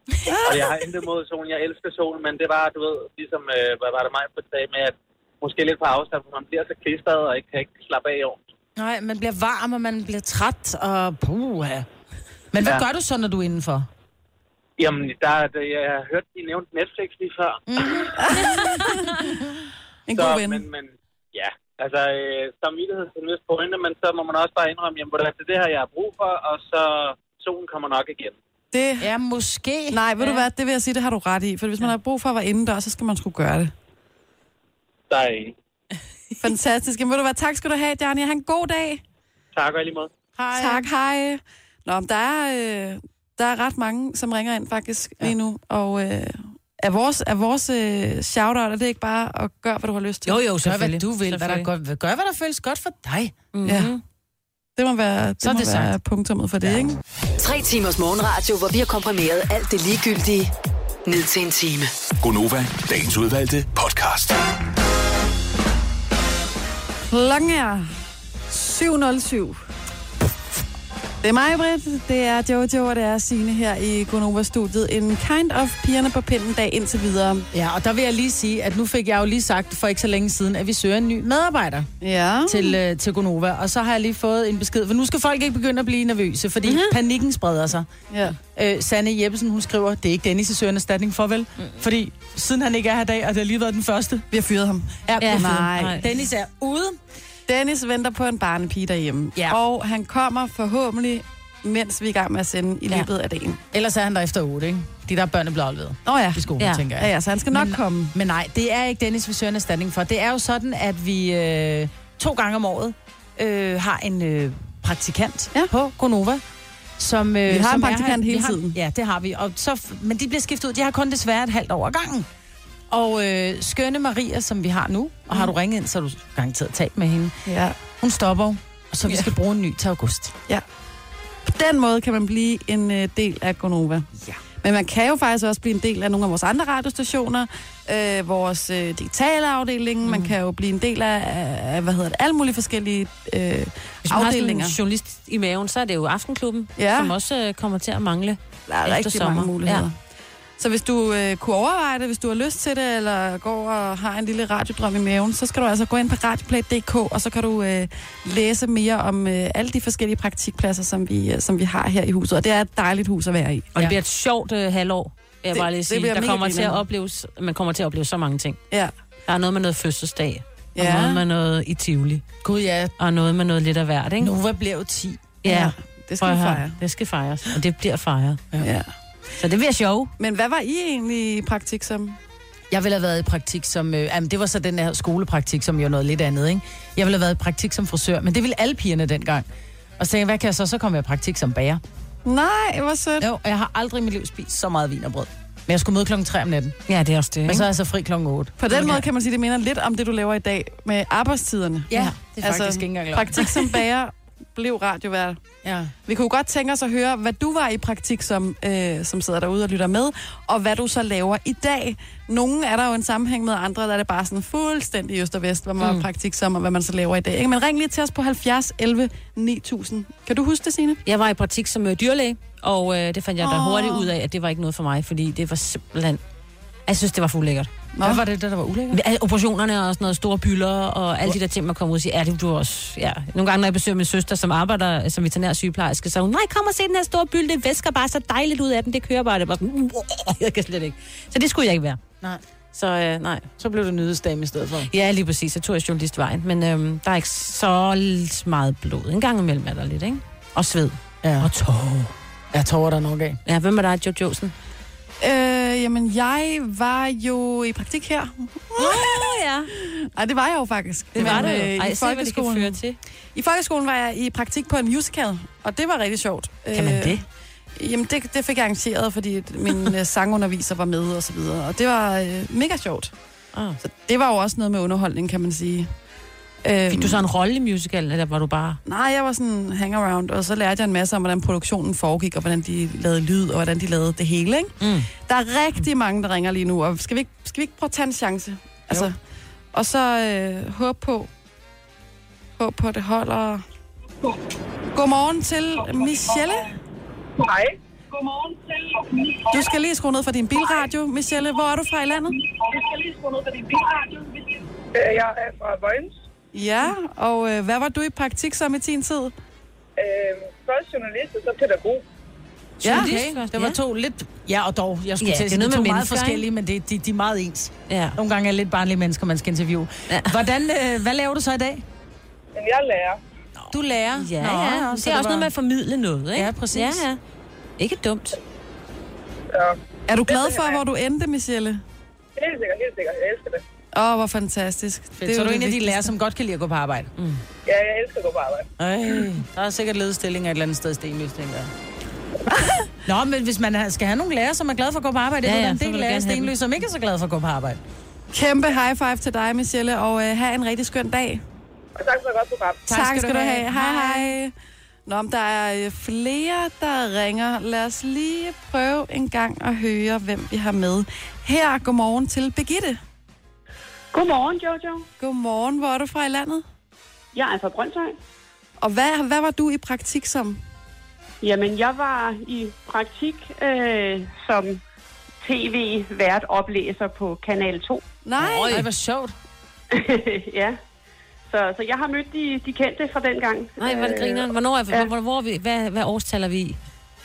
og jeg har intet mod solen. Jeg elsker solen, men det var, du ved, ligesom, øh, hvad var det mig på dag med, at måske lidt på afstand, for man bliver så klistret og ikke kan ikke slappe af ordentligt. Nej, man bliver varm, og man bliver træt, og puha. Men hvad Ja. gør du så, når du er indenfor? Jamen, der, der, jeg har hørt, de nævnte Netflix lige før. En Så, Mm, god ven. men, men, ja, altså, øh, samvittighed til en vis pointe, men så må man også bare indrømme, jamen, det er det her, jeg har brug for, og så solen kommer nok igen. Det, Ja, måske. nej, ved du hvad, det vil jeg sige, det har du ret i. For hvis man har brug for at være indendørs, så skal man sgu gøre det. Der er en. Fantastisk. Jamen, ved du hvad, tak skal du have, Bjarne. Ha' en god dag. Tak og i lige måde. Hej. Tak, hej. Nå, men der er, øh, der er ret mange, som ringer ind faktisk lige nu, og øh, er vores, er vores øh, shout-out, er det ikke bare at gøre, hvad du har lyst til? Jo, jo, Gør, hvad selvfølgelig. du vil. Hvad der gør, gør, hvad der føles godt Mhm. for dig. Ja. Det må være, det Så er må det sagt. være punktummet for det, ja. ikke? Tre timers morgenradio, hvor vi har komprimeret alt det ligegyldige ned til en time. Gonova, dagens udvalgte podcast. Klokken er 7.07. Det er mig, Britt, det er Jojo, og det er Signe her i Gonova-studiet. En kind of pigerne på pinden dag indtil videre. Ja, og der vil jeg lige sige, at nu fik jeg jo lige sagt for ikke så længe siden, at vi søger en ny medarbejder Ja. til, øh, til Gonova. Og så har jeg lige fået en besked, for nu skal folk ikke begynde at blive nervøse, fordi mm-hmm. panikken spreder sig. ja. Øh, Sanne Jeppesen, hun skriver, det er ikke Dennis, der søger en erstatning for, vel? Mm-hmm. Fordi siden han ikke er her i dag, og det har lige været den første. Vi har fyret ham. Ja, Ja. Nej. Nej. Dennis er ude. Dennis venter på en barnepige derhjemme. Ja. Og han kommer forhåbentlig, mens vi er i gang med at sende i Ja. løbet af dagen. Ellers er han der efter 8, ikke? De der børn er blevet afleveret Nå ja. i skolen, ja. Ja. tænker jeg. Ja, ja, så han skal nok Men- komme. Men nej, det er ikke Dennis, vi søger en erstatning for. Det er jo sådan, at vi øh, to gange om året øh, har en øh, praktikant Ja. ja. på Gonova. Som, øh, Vi har en som er praktikant her- hele vi har- tiden. Ja, det har vi. Og så, f- men de bliver skiftet ud. De har kun desværre et halvt år ad gangen. Og øh, skønne Maria, som vi har nu, og Mm. har du ringet ind, så har du garanteret talt med hende. Ja. Hun stopper jo, så vi skal bruge en ny til august. På den måde kan man blive en øh, del af Gonova. Ja. Men man kan jo faktisk også blive en del af nogle af vores andre radiostationer, øh, vores øh, digitale afdeling, mm. man kan jo blive en del af, af- af hvad hedder det, alle mulige forskellige øh, Hvis man afdelinger. har sådan en journalist i maven, så er det jo Aftenklubben, Ja. ja. som også øh, kommer til at mangle. Der er efter rigtig sommer. mange muligheder. Ja. Ja. Så hvis du øh, kunne overveje det, hvis du har lyst til det, eller går og har en lille radiodrøm i maven, så skal du altså gå ind på radioplay.dk, og så kan du øh, læse mere om øh, alle de forskellige praktikpladser, som vi, øh, som vi har her i huset. Og det er et dejligt hus at være i. Og Ja. det bliver et sjovt øh, halvår, vil jeg Det- bare lige det sige. bliver Der mega kommer til at grineren. opleve, s- man kommer til at opleve så mange ting. Ja. Der er noget med noget fødselsdag, og Ja. noget med noget i Tivoli, Gud ja, og noget med noget lidt af hvert, ikke? Nova bliver jo 10. Ja, Det skal prøv vi at høre. fejre. Det skal fejres, og det bliver fejret. Ja. Så det bliver sjovt. Men hvad var I egentlig i praktik som? Jeg ville have været i praktik som... Øh, jamen, det var så den her skolepraktik, som jo er noget lidt andet, ikke? Jeg ville have været i praktik som frisør, men det ville alle pigerne dengang. Og så tænkte jeg, hvad kan jeg så? Så kom jeg i praktik som bager. Nej, hvor sødt. Jo, og jeg har aldrig i mit liv spist så meget vin og brød. Men jeg skulle møde klokken 3 om natten, Ja, det er også det, og ikke? så er jeg så fri klokken 8. På den måde kan man sige, at det minder lidt om det, du laver i dag med arbejdstiderne. Altså, Ja, det er faktisk ikke engang løgn. Praktik som bager blev radiovært. Ja. Vi kunne jo godt tænke os at høre, hvad du var i praktik, som, øh, som sidder derude og lytter med, og hvad du så laver i dag. Nogle er der jo en sammenhæng med, andre der er det bare sådan fuldstændig øst og vest, hvad man var i praktik som, og hvad man så laver i dag. Ikke? Men ring lige til os på 70 11 9000. Kan du huske det, Signe? Jeg var i praktik som øh, dyrlæge, og øh, det fandt jeg da Åh. hurtigt ud af, at det var ikke noget for mig, fordi det var simpelthen... Jeg synes, det var for ulækkert. Nå. Hvad var det, der, der var ulækkert? Altså, Operationerne og sådan noget, store bylder og alle de der ting, man kommer ud og siger, ja, det er du også. Ja. Nogle gange, når jeg besøger min søster, som arbejder øh, som veterinær sygeplejerske, så er hun, nej, kom og se den her store bylde, det væsker bare så dejligt ud af den, det kører bare, det var sådan, "Wow, jeg kan slet ikke. Så det skulle jeg ikke være. Nej. Så øh, nej. Mm. Så blev det nydesdame i stedet for. Ja, lige præcis, så tog jeg journalistvejen, men øh, der er ikke så lidt meget blod. En gang imellem er der lidt, ikke? Og sved. Ja. Og tårer. Jeg tror, der er nok af. Ja, hvem er der, Jojo Josen? Øh, jamen, jeg var jo i praktik her. Åh, ja. Ej, det var jeg jo faktisk. Det var Men, det jo. øh, Ej, i se, hvad det kan folkeskolen. føre til. I folkeskolen var jeg i praktik på en musical, og det var rigtig sjovt. Kan man Øh, det? Jamen, det, det fik jeg arrangeret, fordi min øh, sangunderviser var med og så videre. Og det var øh, mega sjovt. Ah. Så det var jo også noget med underholdning, kan man sige. Øhm, Fik du så en rolle i musicalen, eller var du bare... Nej, jeg var sådan hangaround, og så lærte jeg en masse om, hvordan produktionen foregik, og hvordan de lavede lyd, og hvordan de lavede det hele, ikke? Mm. Der er rigtig mange, der ringer lige nu, og skal vi ikke, skal vi ikke prøve at tage en chance? Altså, og så øh, håb på, håb på, at det holder. Godmorgen til Michelle. Hej. Godmorgen til... Du skal lige skrue ned for din bilradio. Michelle, hvor er du fra i landet? Jeg skal lige skrue ned for din bilradio. Øh, Jeg er fra Vojens. Ja, og øh, hvad var du i praktik som i din tid? Øh, først journalist, og så pædagog. Ja, Okay. Det var to lidt... Ja, og dog. Jeg skulle Ja, ja, det til at er sige, noget de to med meget mennesker, forskellige, men det, de, de er meget ens. Ja. Nogle gange er lidt barnlige mennesker, man skal interviewe. Ja. Ja. Hvordan, øh, hvad laver du så i dag? Men jeg er lærer. Du lærer. Ja, Nå, ja. så Det er var- også noget med at formidle noget, ikke? Ja, præcis. Ja, ja. Ikke dumt. Er du glad for, hvor du endte, Michelle? Helt sikkert, helt sikkert. Jeg elsker det. Åh, oh, hvor fantastisk. Fedt. Så er jo du en af de vigtigste. lærere, som godt kan lide at gå på arbejde. Mm. Ja, jeg elsker at gå på arbejde. Øj, der er sikkert ledestillinger et eller andet sted i Stenløs, tænker jeg. Nå, men hvis man har- skal have nogle lærere, som er glade for at gå på arbejde, Ja, ja, ja, ja, det er så en vil du del lærere i gerne have dem. Stenløs, som ikke er så glade for at gå på arbejde. Kæmpe high five til dig, Michelle, og øh, have en rigtig skøn dag. Og tak for et godt program. Tak, tak skal du have. Hej, hej. Nå, men der er øh, flere, der ringer. Lad os lige prøve en gang at høre, hvem vi har med. Her, godmorgen til Begitte. Godmorgen, Jojo. Godmorgen, hvor er du fra i landet? Jeg er fra Brøndshøj. Og hvad, hvad var du i praktik som? Jamen, jeg var i praktik øh, som tv-vært oplæser på Kanal 2. Nej, Oj. Ej, hvor sjovt. ja. Så, så jeg har mødt de, de kendte fra dengang. Nej, hvor er det grineren. Hvornår er, ja. hvor, hvor er vi, hvad, hvad årstal er vi i?